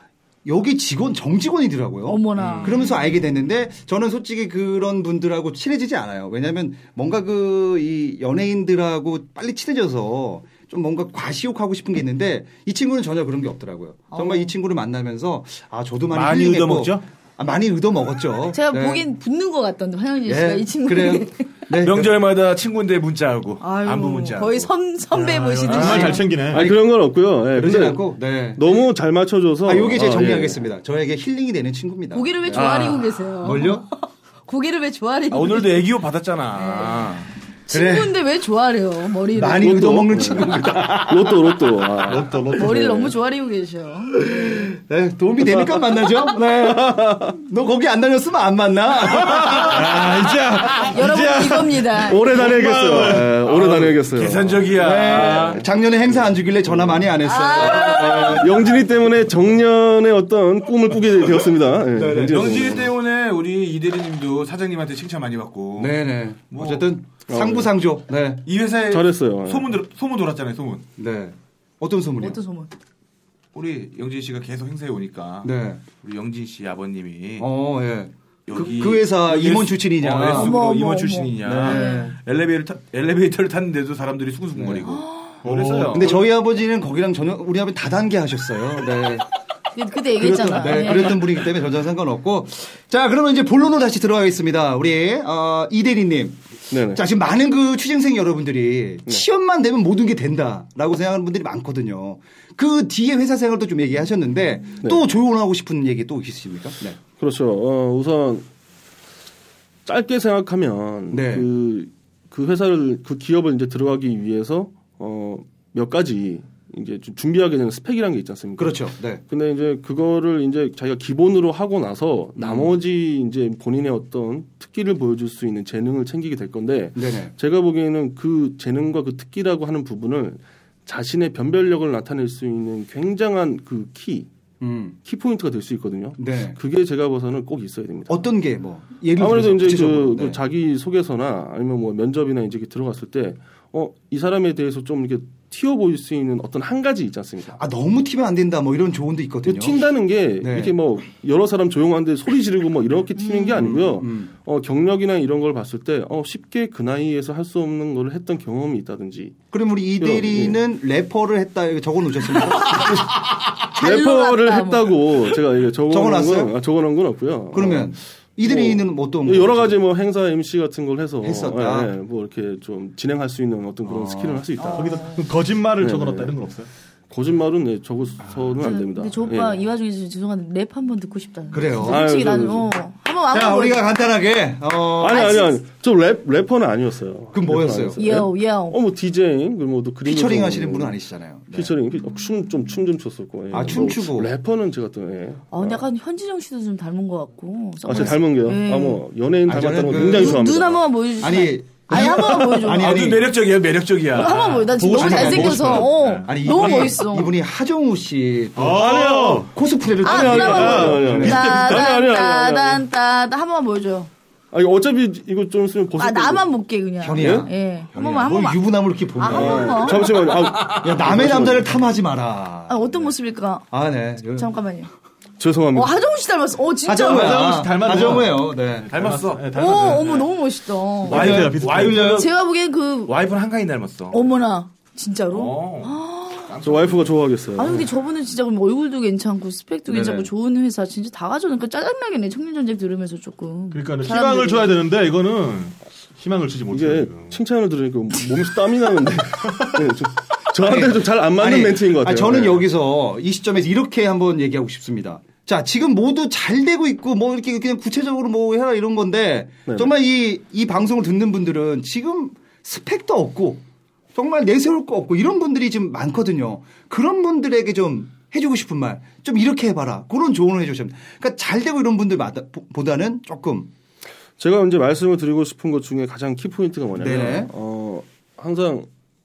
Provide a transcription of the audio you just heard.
여기 직원 정직원이더라고요. 음. 어머나. 그러면서 알게 됐는데 저는 솔직히 그런 분들하고 친해지지 않아요. 왜냐하면 뭔가 그 이 연예인들하고 빨리 친해져서 좀 뭔가 과시욕하고 싶은 게 있는데 이 친구는 전혀 그런 게 없더라고요. 정말 어. 이 친구를 만나면서 아 저도 많이 많이 힐링했고 얻어먹죠? 아, 많이 의도 먹었죠. 제가 보기엔 붙는 것 같던데, 황영진 씨가 이 친구. 네. 예, 그래요. 네. 명절마다 친구인데 문자하고 아유, 안부 문자. 거의 선, 선배 모시듯이. 정말 잘 챙기네. 아니 그런 건 없고요. 예, 그러진 근데 않고 네. 너무 잘 맞춰줘서. 아, 요게 제 아, 정리하겠습니다. 저에게 힐링이 되는 친구입니다. 고기를 왜 조아리고 계세요? 뭘요? 고기를 왜 조아리고 아, 오늘도 애기호 받았잖아. 친구인데 왜 조아려요? 머리를. 많이 로또. 의도먹는 친구입니다. 예. 로또 로또. 아. 로또, 로또. 머리를 너무 조아리고 계셔. 네, 도움이 되니까 만나죠. 네. 너 거기 안 다녔으면 안 만나. 아, 이제 여러분, 이겁니다. 오래 다녀야겠어요. 예, 오래 다녀야겠어요. 계산적이야. 네, 작년에 행사 안 주길래 전화 많이 안 했어요. 아. 영진이 때문에 정년의 어떤 꿈을 꾸게 되었습니다. 예, 영진이 네, 영진이 때문에. 때문에 우리 이대리님도 사장님한테 칭찬 많이 받고. 네네. 뭐. 어쨌든 상부상조. 네. 이 회사에 잘했어요. 네. 소문 들, 소문 돌았잖아요. 소문. 네. 어떤 선물이요? 어떤 소문? 우리 영진 씨가 계속 행사에 오니까. 네. 우리 영진 씨 아버님이 어, 예. 여기 그, 그 회사 여기 임원 S- 출신이냐. 어, S- 어머, 어머, 임원 어머. 출신이냐. 네. 엘리베이터 타- 엘리베이터를 탔는데도 사람들이 수근수근거리고. 네. 그랬어요. 근데 저희 아버지는 거기랑 전혀 우리 아버지 다단계 하셨어요. 네. 근데 그때 얘기했잖아. 그랬던, 네, 예. 그랬던 분이기 때문에 전혀 상관없고. 자, 그러면 이제 본론으로 다시 들어가겠습니다. 우리, 어, 이대리님. 네네. 네. 자, 지금 많은 그 취준생 여러분들이 취업만 되면 모든 게 된다라고 생각하는 분들이 많거든요. 그 뒤에 회사 생활도 좀 얘기하셨는데 네. 또 조언하고 싶은 얘기 또 있으십니까? 네. 그렇죠. 어, 우선 짧게 생각하면 네. 그, 그 회사를 그 기업을 이제 들어가기 위해서 어, 몇 가지 이제 좀 준비하게 되는 스펙이라는 게 있지 않습니까? 그렇죠. 네. 근데 이제 그거를 이제 자기가 기본으로 하고 나서 음. 나머지 이제 본인의 어떤 특기를 보여줄 수 있는 재능을 챙기게 될 건데 네네. 제가 보기에는 그 재능과 그 특기라고 하는 부분을 자신의 변별력을 나타낼 수 있는 굉장한 그 키, 음. 키 포인트가 될 수 있거든요. 네. 그게 제가 봐서는 꼭 있어야 됩니다. 어떤 게 뭐, 예를 아무래도 들어서 이제 그, 구체적으로. 그 네. 자기 소개서나 아니면 뭐 면접이나 이제 이렇게 들어갔을 때 어, 이 사람에 대해서 좀 이렇게 튀어 보일 수 있는 어떤 한 가지 있지 않습니까? 아, 너무 튀면 안 된다 뭐 이런 조언도 그 있거든요. 튄다는 게 네. 이렇게 뭐 여러 사람 조용한데 소리 지르고 뭐 이렇게 튀는 게 아니고요. 음. 어, 경력이나 이런 걸 봤을 때 어, 쉽게 그 나이에서 할 수 없는 걸 했던 경험이 있다든지 그럼 우리 이대리는 네. 래퍼를 했다 이거 적어 놓으셨습니까? 래퍼를 놀랐다, 했다고 제가 이게 적어놓은 뭐. 적어놨어요? 건, 아, 적어놓은 건 없고요. 그러면 이대리는 어떤 어, 거 여러 가지 뭐 행사 MC 같은 걸 해서 했었다. 아. 예, 예, 뭐 이렇게 좀 진행할 수 있는 어떤 그런 스킬을 할 수 있다. 거기다 거짓말을 네, 적어놨다 네. 이런 건 없어요? 거짓말은 네, 적어서는 안 됩니다. 아. 근데 저 오빠 예. 이 와중에 진짜 죄송한데 랩 한 번 듣고 싶다. 그래요. 솔직히 아유, 나는 저- 어, 한번 와보 자, 우리가 간단하게 어, 아니 아니 아니. 저 랩 래퍼는 아니었어요. 그럼 뭐였어요? 예요 예요. 어뭐 DJ 그리고 또 그림 피처링 하시는 분은 아니시잖아요. 네. 뭐. 피처링 어, 춤좀춤 좀 췄었고. 예. 아, 춤 추고. 래퍼는 제가 또 예. 어, 근데 약간 현진영 씨도 좀 닮은 것 같고. 아, 제가 닮은 게요. 예. 아, 뭐 연예인 아니, 닮았다는 거 저는 그- 굉장히 눈- 좋아합니다. 눈 한번 보여주시. 아니, 아니 한 번만 보여줘. 아니, 아니, 아주 매력적이야, 매력적이야. 한번 보여. 나 지금 보고 싶어요, 너무 잘생겨서. 보고 어, 싶어요. 네. 아니 너무 이분이- 멋있어. 이분이 하정우 씨 또 아니요. 코스프레를 아, 또 해요. 네. 그나마 아니요, 아니요. 아니요, 아니요, 아니요. 따단따단따단 한 번만 보여줘. 아니 어차피 이거 좀 쓰면 벗을 아 거예요. 나만 볼게 그냥. 현이야? 예. 한 번만 한 뭘 번만. 유부남을 이렇게 보면 아, 한 번만. 잠시만요. 아, 야, 남의 남자를 탐하지 마라. 아, 어떤 모습일까? 아, 네. 잠깐만요. 죄송합니다. 어 하정우 씨 닮았어. 어 진짜. 하정우 씨 닮았네요. 하정우예요. 네. 닮았어. 네, 오 닮았어요. 어머 너무 멋있다. 비슷해요, 비슷해요. 와이프는 제가 보기엔 그 와이프는 한가인 닮았어. 어머나 진짜로. 어. 저 와이프가 좋아하겠어요. 아 근데 저분은 진짜 그럼 얼굴도 괜찮고 스펙도 괜찮고 좋은 회사 진짜 다 가져오니까 짜증나겠네 청년 전쟁 들으면서 조금. 그러니까 사람들이. 희망을 줘야 되는데 이거는 희망을 주지 뭐 못해요. 이게 그 지금. 칭찬을 들으니까 몸에서 땀이 나는데 네, 좀, 저한테 좀 잘 안 맞는 아니, 멘트인 것 같아요. 아, 저는 네. 여기서 이 시점에서 이렇게 한번 얘기하고 싶습니다. 자, 지금 모두 잘 되고 있고 뭐 이렇게 그냥 구체적으로 뭐 해라 이런 건데 네. 정말 이 이 방송을 듣는 분들은 지금 스펙도 없고 정말 내세울 거 없고 이런 분들이 지금 많거든요. 그런 분들에게 좀 해주고 싶은 말, 좀 이렇게 해봐라. 그런 조언을 해주시면. 그러니까 잘 되고 이런 분들보다는 조금 제가 이제 말씀을 드리고 싶은 것 중에 가장 키포인트가 뭐냐면 네. 어, 항상